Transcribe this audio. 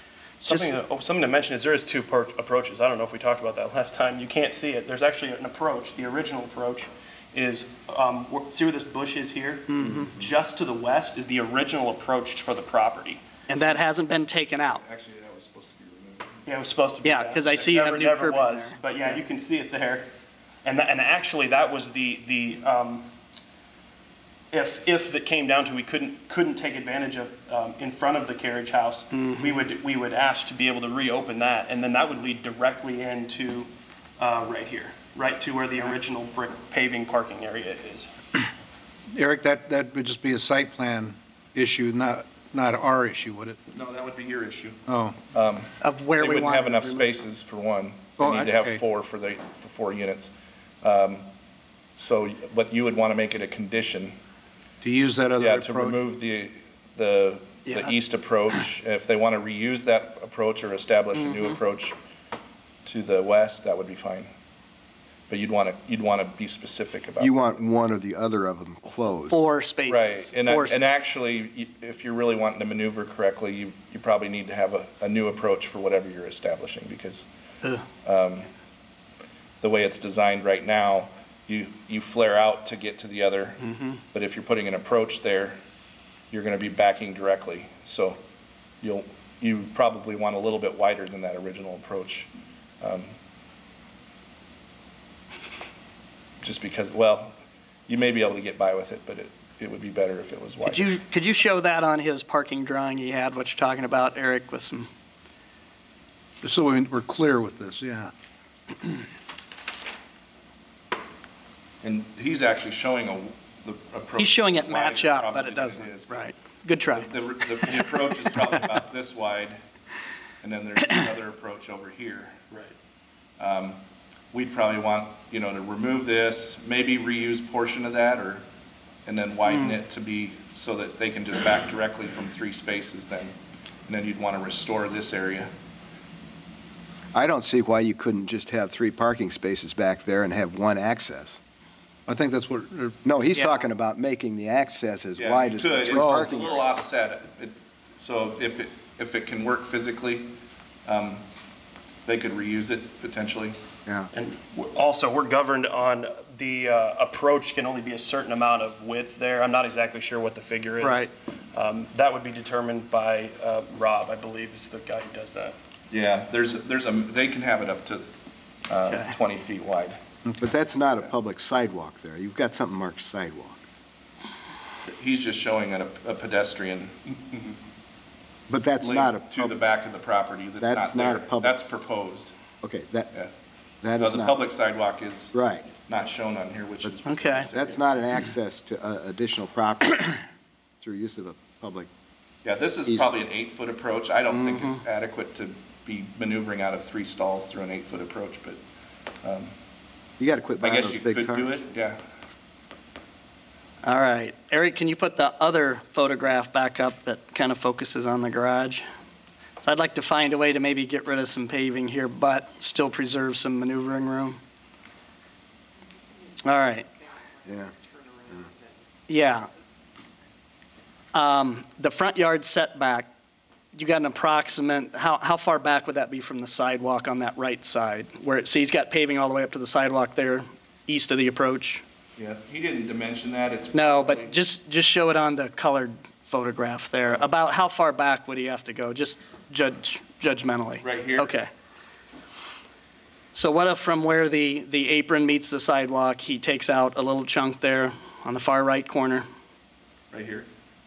Something, Just- to- oh, something to mention is there is two per- approaches. I don't know if we talked about that last time. You can't see it. There's actually an approach. The original approach is, um, wh- see where this bush is here? Just to the west is the original approach for the property. And that hasn't been taken out. Actually, that was supposed to be removed. Yeah, it was supposed to be. Yeah, that. 'cause I It see you have never- new never curb in was, there. But yeah, you can see it there. And, tha- and actually, that was the, the, um, if, if that came down to we couldn't, couldn't take advantage of, um, in front of the carriage house, Mm-hmm. we would, we would ask to be able to reopen that, and then that would lead directly into, uh, right here, right to where the original brick paving parking area is. Eric, that, that would just be a site plan issue, not, not our issue, would it? No, that would be your issue. Oh, Of where we They wouldn't want. have it enough to be. spaces for one. Oh, They need to okay. have four for the, for four units. Um, So, but you would want to make it a condition, to use that other yeah, to approach? remove the, the, Yeah. the east approach. If they want to reuse that approach or establish a new approach to the west, that would be fine. But you'd want to, you'd want to be specific about. You that. want one or the other of them closed. Four spaces. Right, and, I- Four and actually, y- if you're really wanting to maneuver correctly, you, you probably need to have a, a new approach for whatever you're establishing, because Ugh. um, the way it's designed right now, you, you flare out to get to the other, Mm-hmm. but if you're putting an approach there, you're gonna be backing directly, so you'll, you probably want a little bit wider than that original approach. Um, Just because, well, you may be able to get by with it, but it, it would be better if it was wider. Could you, could you show that on his parking drawing he had, what you're talking about, Eric, with some, Just So we- we're clear with this, yeah. And he's actually showing a, the approach. he's showing it match wider up, but probably it than doesn't. is. Right. Good try. The, the the approach is probably about this wide, and then there's another approach over here. Um, Right. We'd probably want, you know, to remove this, maybe reuse portion of that, or, and then Hmm. widen it to be, so that they can just back directly from three spaces then. And then you'd want to restore this area. I don't see why you couldn't just have three parking spaces back there and have one access. I think that's what, uh, No, he's Yeah. talking about making the access as Yeah, wide you as the could. three It's- parking. It's a little offset, It- so if it, if it can work physically, um, they could reuse it potentially. Yeah. And we're- also, we're governed on the uh, approach can only be a certain amount of width there. I'm not exactly sure what the figure is. Right. Um, That would be determined by uh, Rob, I believe, is the guy who does that. Yeah, there's, there's a, they can have it up to Okay. uh, 20 feet wide. But that's not a public sidewalk there. You've got something marked sidewalk. He's just showing a a pedestrian But that's not a, link to the pub- back of the property that's not there. That's not a public- That's proposed, okay, yeah. that, that No, is the not, public sidewalk is right. not shown on here, which is. Okay. That's not an access to uh, additional property through use of a public, Yeah, this is Easy. Mm-hmm. probably an eight-foot approach. I don't think it's adequate to be maneuvering out of three stalls through an eight-foot approach, but you got to quit I buying guess those you big could cars. do it, yeah. All right. Eric, can you put the other photograph back up that kind of focuses on the garage? So I'd like to find a way to maybe get rid of some paving here, but still preserve some maneuvering room. All right. Yeah. Yeah. Um, The front yard setback, you got an approximate, how, how far back would that be from the sidewalk on that right side? Where, it see, he's got paving all the way up to the sidewalk there, east of the approach? Yeah, he didn't dimension that, it's. No, but probably- just, just show it on the colored photograph there. About how far back would he have to go, just judge, judgmentally? Right here? Okay. So what if from where the, the apron meets the sidewalk, he takes out a little chunk there on the far right corner? Right here?